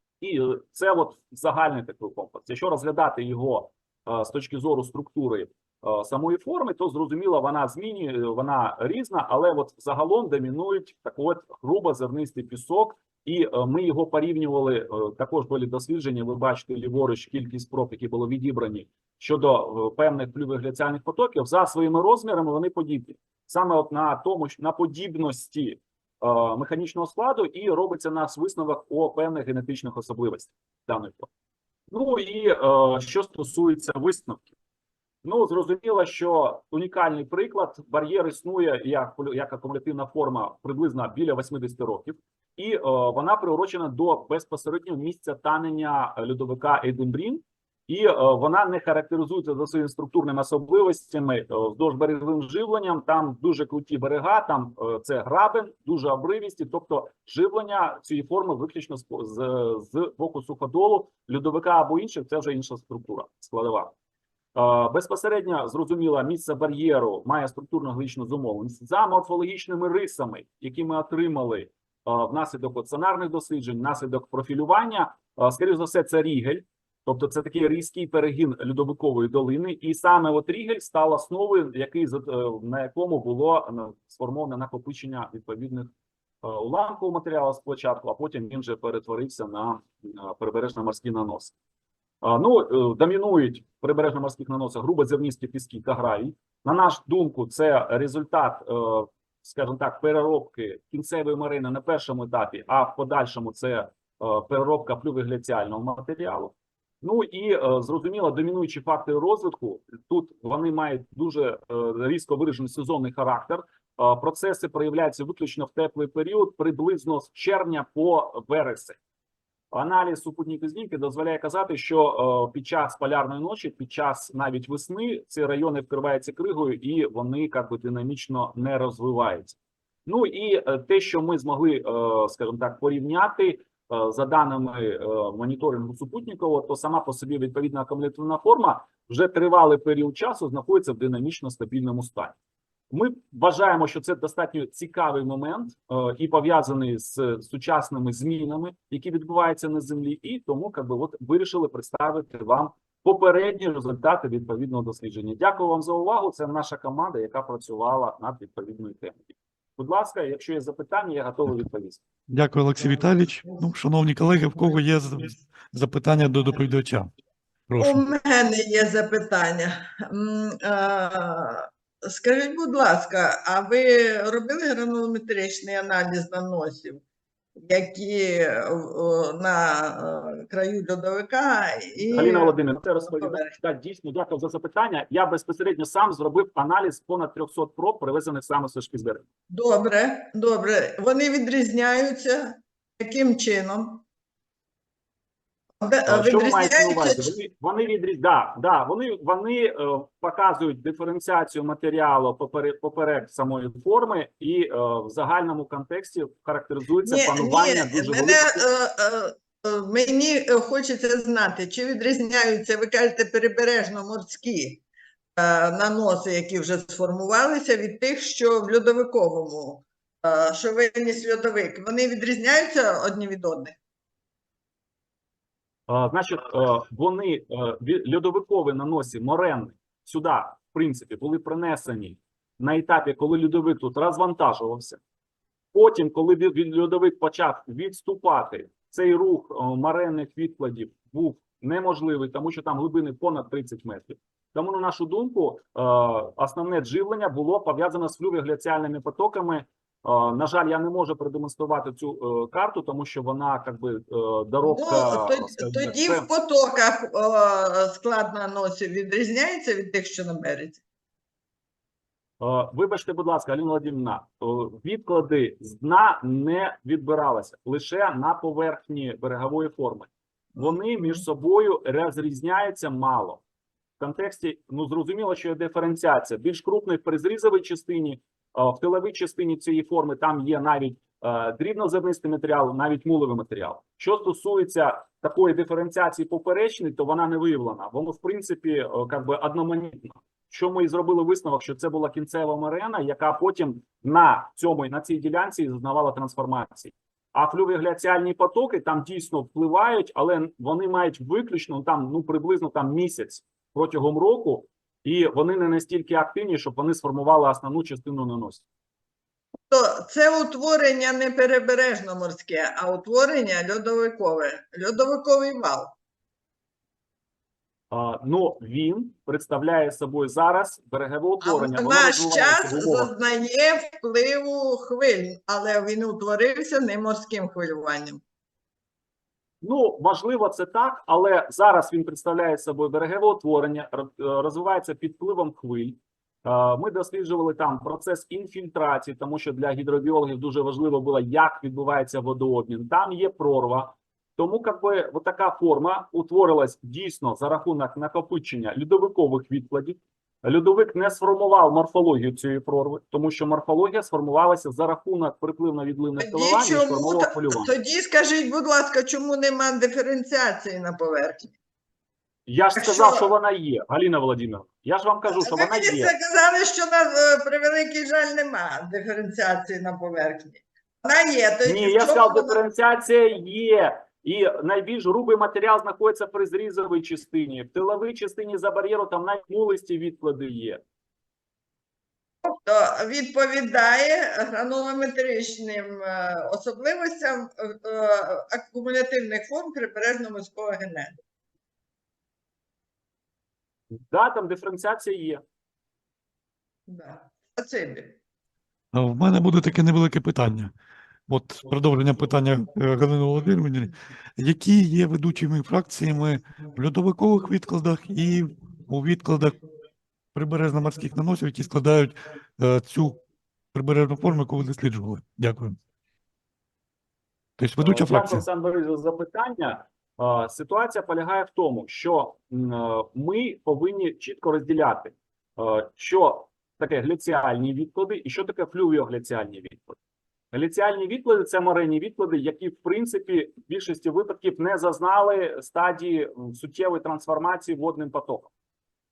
І це от загальний такий комплекс. Якщо розглядати його е, з точки зору структури е, самої форми, то зрозуміло, вона змінює, вона різна, але от загалом домінують так от грубозернистий пісок, і е, ми його порівнювали. е, Також були дослідження. Ви бачите ліворуч кількість проб, які були відібрані щодо е, певних плювогляціальних потоків. За своїми розмірами вони подібні. Саме от на тому, на подібності механічного складу, і робиться наш висновок о певних генетичних особливостях даної форми. Ну і що стосується висновків. Ну, зрозуміло, що унікальний приклад бар'єр існує як, як акумулятивна форма приблизно біля 80 років, і е, вона приурочена до безпосереднього місця танення льодовика Едембрін, і е, вона не характеризується за своїми структурними особливостями е, вздовж береговим живленням. Там дуже круті берега, там е, це грабен, дуже обривісті, тобто живлення цієї форми виключно з, з, боку суходолу, льодовика або інших, це вже інша структура складова. Е, Безпосередньо зрозуміло, місце бар'єру має структурно гличну зумовленість за морфологічними рисами, які ми отримали е, внаслідок от досліджень, внаслідок профілювання. е, Скоріше за все, це рігель, тобто це такий різкий перегін льодовикової долини, і саме от рігель став основою, який е, на якому було е, сформоване накопичення відповідних е, уламкового матеріалу спочатку, а потім він вже перетворився на е, прибережно-морські наноси. Ну, е, домінують прибережно-морських наносах грубозернисті піски та гравій. На нашу думку, це результат, е, скажімо так, переробки кінцевої марини на першому етапі, а в подальшому це е, переробка плювигляціального матеріалу. Ну і е, зрозуміло, домінуючі фактори розвитку тут вони мають дуже е, різко виражений сезонний характер. Процеси проявляються виключно в теплий період, приблизно з червня по вересень. Аналіз супутникової знімки дозволяє казати, що е, під час полярної ночі, під час навіть весни, ці райони вкриваються кригою і вони як би динамічно не розвиваються. Ну і е, те, що ми змогли, е, скажімо так, порівняти за даними моніторингу супутникового, то сама по собі відповідна акумулятивна форма вже тривалий період часу знаходиться в динамічно стабільному стані. Ми вважаємо, що це достатньо цікавий момент е, і пов'язаний з сучасними змінами, які відбуваються на землі, і тому как би, от, вирішили представити вам попередні результати відповідного дослідження. Дякую вам за увагу. Це наша команда, яка працювала над відповідною темою. Будь ласка, якщо є запитання, я готовий відповісти. Дякую, Олексій Віталійович. Ну, шановні колеги, в кого є запитання до доповідача? У мене є запитання. Скажіть, будь ласка, а ви робили гранулометричний аналіз наносів, які на е, краю льодовика і Галина Володимирівна, це розповідає. Так, дійсно, дякую за запитання. Я безпосередньо сам зробив аналіз понад 300 проб, привезених саме з Шпіцберга. Добре, добре. Вони відрізняються яким чином? Де- А Що ви маєте на увазі? Вони, вони відріз... да, да, вони, вони е, показують диференціацію матеріалу поперед, поперед самої форми і е, в загальному контексті характеризується Ні, панування ні, дуже мене, е, е, е, мені е, хочеться знати, чи відрізняються, ви кажете, прибережно-морські е, наноси, які вже сформувалися, від тих, що в льодовиковому, е, що виніс льодовик. Вони відрізняються одні від одних? Значить, е, вони е, ві- льодовикові наносі моренни сюди, в принципі, були принесені на етапі, коли льодовик тут розвантажувався. Потім, коли льодовик почав відступати, цей рух е, моренних відкладів був неможливий, тому що там глибини понад 30 метрів. Тому, на нашу думку, основне живлення було пов'язане з флювіогляціальними потоками. Е, На жаль, я не можу продемонструвати цю е, карту, тому що вона как би е, доробка. ну, тоді, це- в потоках е, склад наносів відрізняється від тих, що на березі? Вибачте, будь ласка, Аліна Владимирівна, відклади з дна не відбиралися лише на поверхні берегової форми. Вони між собою розрізняються мало. В контексті, ну зрозуміло, що є диференціація. Більш крупний в призрізовій частині, в тиловій частині цієї форми там є навіть е, дрібнозернистий матеріал, навіть муловий матеріал. Що стосується такої диференціації поперечної, то вона не виявлена. Воно, в принципі, е, как би одноманітно. Що ми і зробили висновок, що це була кінцева мерена, яка потім на цьому на цій ділянці зазнавала трансформації. А флювіогляціальні потоки там дійсно впливають, але вони мають виключно там ну приблизно там місяць протягом року, і вони не настільки активні, щоб вони сформували основну частину наносів. То це утворення не перебережно морське, а утворення льодовикове, льодовиковий вал. А, ну він представляє собою зараз берегове А утворення. в Воно наш час зазнає впливу хвиль, але він утворився не морським хвилюванням. Ну, можливо, це так, але зараз він представляє собою берегове утворення, е, розвивається під впливом хвиль. Е, Ми досліджували там процес інфільтрації, тому що для гідробіологів дуже важливо було, як відбувається водообмін. Там є прорва. Тому как би, така форма утворилась дійсно за рахунок накопичення льодовикових відкладів. Льодовик не сформував морфологію цієї прорви, тому що морфологія сформувалася за рахунок припливно-відливних Тоді коливань і та- хвилювання. тоді скажіть, будь ласка, чому нема диференціації на поверхні? Я ж сказав, що- що вона є, Галина Володимировна. Я ж вам кажу, що Ви вона мені є. сказали, що на е, превеликий жаль нема диференціації на поверхні. Вона є. Ні, я сказав, вона? диференціація є. І найбільш грубий матеріал знаходиться при зрізовій частині. В тиловій частині за бар'єру там навіть мулисті відклади є. Тобто відповідає гранулометричним е, особливостям е, е, акумулятивних форм прибережно-морського генезу. Да, там диференціація є. Да. А В мене буде таке невелике питання. От продовження питання е, Галини Володимирівни. Які є ведучими фракціями в льодовикових відкладах і у відкладах прибережно-морських наносів, які складають е, цю прибережну форму, яку ви досліджували? Дякую. Тобто ведуча Е, Дякую, фракція. Олександр Борисович, за запитання. Ситуація полягає в тому, що ми повинні чітко розділяти, що таке гліціальні відклади і що таке флювіогліціальні відклади. Гліціальні відклади це моренні відклади, які в принципі в більшості випадків не зазнали стадії суттєвої трансформації водним потоком.